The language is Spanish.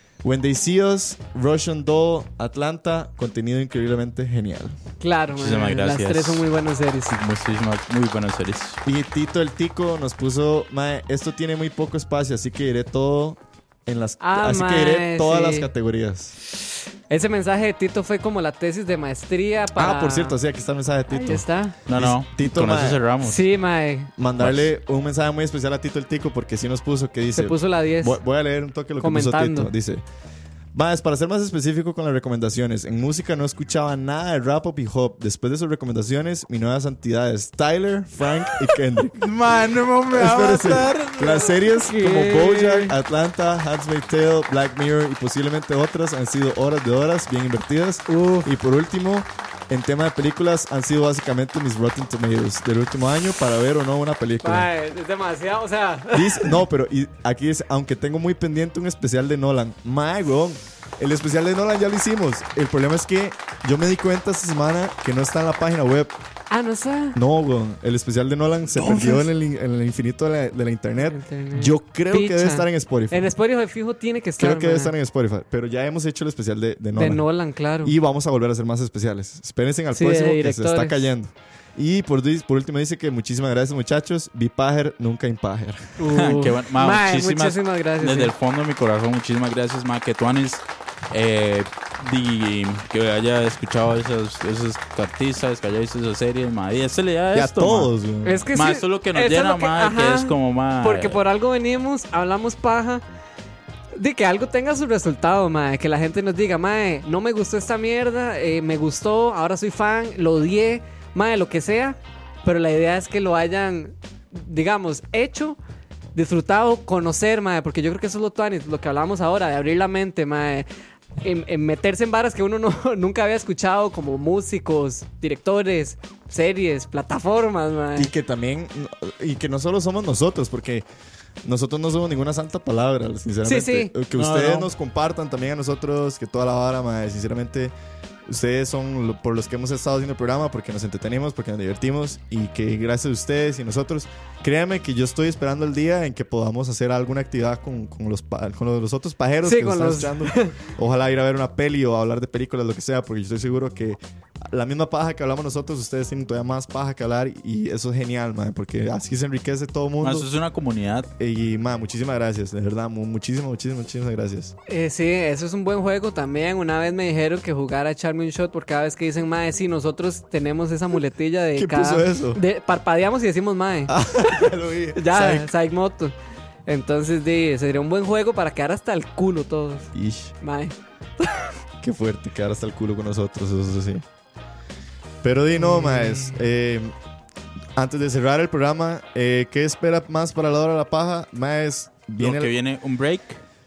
When They See Us, Russian Doll, Atlanta, contenido increíblemente genial. Claro, man. Muchísimas gracias. Las tres son muy buenas series. Muchísimas, muy buenas series. Y Tito el Tico nos puso: Mae, esto tiene muy poco espacio, así que iré todo en las. Ah, así mae, que iré todas sí. las categorías. Ese mensaje de Tito fue como la tesis de maestría para. Ah, por cierto, sí, aquí está el mensaje de Tito. Ahí está. No, no. Tito, con mae. eso cerramos. Sí, mae. Mandarle un mensaje muy especial a Tito el Tico porque sí nos puso que dice. Se puso la 10. Voy, voy a leer un toque lo Comentando. que puso Tito. Dice. Más, para ser más específico con las recomendaciones, en música no escuchaba nada de rap o hip hop. Después de sus recomendaciones, mi nueva santidad es Tyler, Frank y Kendrick. Man, no me Espérese. Las series ¿Qué? como Bojack, Atlanta, Handmaid's Tale, Black Mirror y posiblemente otras han sido horas de horas bien invertidas. Y por último, en tema de películas han sido básicamente mis Rotten Tomatoes del último año para ver o no una película. Mae, es demasiado, o sea. Dice- no, pero y aquí dice, aunque tengo muy pendiente un especial de Nolan. My weón. El especial de Nolan ya lo hicimos. El problema es que yo me di cuenta esta semana que no está en la página web. Ah, no sé. No, weón. El especial de Nolan se Entonces- perdió en el, in- en el infinito de la, de la internet. Internet. Yo creo que debe Picha. estar en Spotify. En Spotify fijo tiene que estar. creo que debe mae. estar en Spotify. Pero ya hemos hecho el especial de, de De Nolan. Nolan, claro. Y vamos a volver a hacer más especiales. Espérense al Sí, de próximo que se está directores. cayendo. Y por, di- por último dice que muchísimas gracias muchachos. Bipager, nunca impager. Uh, Ah, Qué bueno. Ma, mae, muchísimas, muchísimas gracias, Desde sí. el fondo de mi corazón, muchísimas gracias, Ma, que Tuanis eh, di- que haya escuchado esos, esos artistas, que haya visto esas series, Ma. Y ese le da Y a esto, ma. todos, weón. Es que Ma, sí, eso es lo que nos eso es llena, lo que- ma, que ajá. es como, ma, Porque por algo venimos, hablamos paja. De que algo tenga su resultado, mae. Que la gente nos diga, mae, no me gustó esta mierda, eh, me gustó, ahora soy fan, lo odié, mae, lo que sea. Pero la idea es que lo hayan, digamos, hecho, disfrutado, conocer, mae. Porque yo creo que eso es lo, tuanis, lo que hablamos ahora, de abrir la mente, mae. En, en meterse en varas que uno no, nunca había escuchado, como músicos, directores, series, plataformas, mae. Y que también, y que no solo somos nosotros, porque nosotros no somos ninguna santa palabra, sinceramente. Sí, sí. Que No, ustedes no. nos compartan también a nosotros, que toda la vara, mae, sinceramente, ustedes son lo- por los que hemos estado haciendo el programa, porque nos entretenemos, porque nos divertimos, y que gracias a ustedes y nosotros, créanme que yo estoy esperando el día en que podamos hacer alguna actividad con, con los, pa- con los, los otros pajeros Sí, que nos con están escuchando. Ojalá ir a ver una peli o hablar de películas, lo que sea, porque yo estoy seguro que la misma paja que hablamos nosotros, ustedes tienen todavía más paja que hablar y eso es genial, man, porque así se enriquece todo el mundo. Ma, eso es una comunidad. Y, man, muchísimas gracias, de verdad, mu- muchísimas, muchísimas, muchísimas gracias. Eh, sí, eso es un buen juego también. Una vez me dijeron que jugara a echarme un shot por cada vez que dicen mae, sí, nosotros tenemos esa muletilla de ¿Quién cada- puso eso? Ah, de- parpadeamos y decimos mae. ya, Psych Moto. Entonces, di, sería un buen juego para quedar hasta el culo todos. Ish, Mae. qué fuerte quedar Mm. hasta el culo con nosotros, eso sí. Pero di no, maes, eh, Antes de cerrar el programa, eh, ¿qué espera más para la hora de la paja? Más viene, Lo que viene un break.